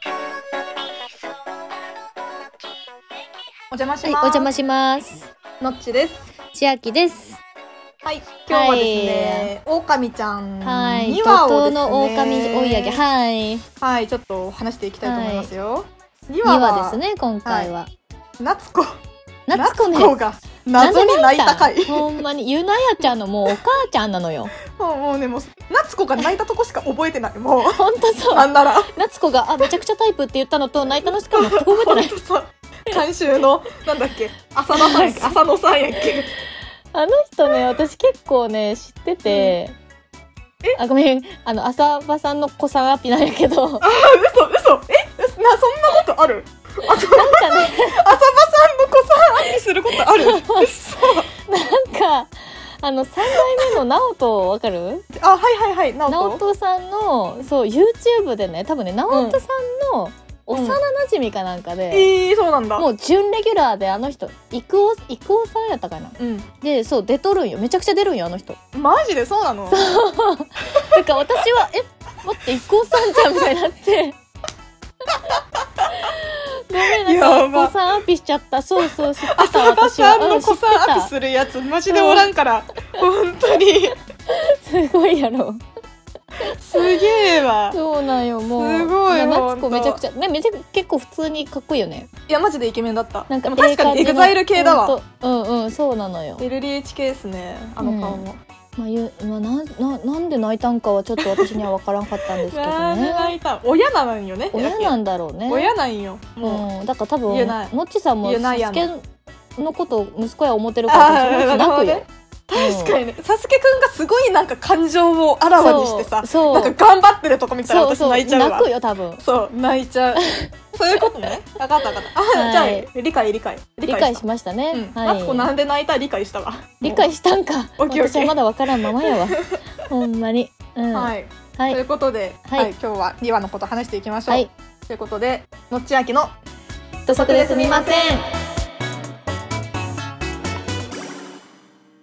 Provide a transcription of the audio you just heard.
お邪魔しはい、おます。邪魔します。のっちです。千秋です。はい、今日はですね、狼ちゃんはい、に怒はを涛ですね、の狼追い上げ。はい、はい、ちょっと話していきたいと思いますよ。に二は話ですね。ね、今回は。夏子。夏子ね、が謎に泣いた回。ほんまにゆなやちゃんのもうお母ちゃんなの よ。もうもうね、もう夏子が泣いたとこしか覚えてない。もうほんとそなう、んなら。夏子があめちゃくちゃタイプって言ったのと泣い たのしか全く覚えてほなんい。とさ。監修のなんだっけ浅野さんやっけ浅野さんやっけあの人ね、私結構ね知ってて。あごめんあの浅場さんの子さんアピなんやけどなんか嘘嘘え嘘なそんなことあるね浅場さんの子さんアピすることある 嘘なんかあの3代目の直人わかるあはいはいはい直直人人さんのそう YouTube でね多分ね直人さんのうん幼なじみかなんかで、えー、そうなんだもう準レギュラーであの人育夫育夫さんやったかなうんでそう出とるんよめちゃくちゃ出るんよあの 人マジでそうなのだから私はえ待って育夫さんじゃんみたいになって ごめんなさいやば育夫さんアピしちゃったそうそう知ってた浅場私さはんの子さんアピするやつマジでおらんから本当にうん知ってたすごいやろすげえわそうなんよもうすごいよな夏ほ子んとめちゃくちゃねめちゃ結構普通にかっこいいよねいやマジでイケメンだったなんかでも確かにエグザイル系だわわうんうんそうなのよ LDH 系ですねあの顔も、まあ、ゆまあ、なんななんで泣いたんかはちょっと私には分からんかったんですけどなんでね泣いた親なのよね親なんだろうね親なんよもう、うん、だから多言え分ないのっちさんも言えサないスやんケのことを息子や思ってるからあー泣くなよる確かにねサスケくんがすごいなんか感情をあらわにしてさそうなんか頑張ってるとこ見たらそう私そう泣いちゃうわ泣くよ多分そう泣いちゃう そういうことね分かった分かったあ、はいじゃあ理解理解理理解解ししましたね、たうんはマツコないんで泣いた理解したわ理解したんかオッケーオッケー私はまだ分からんままや わほんまに、うん、はいい、はといいうことで、ははいい今日は2話のこと話していきましょう、はいということでのっちあきの土足ですみませんは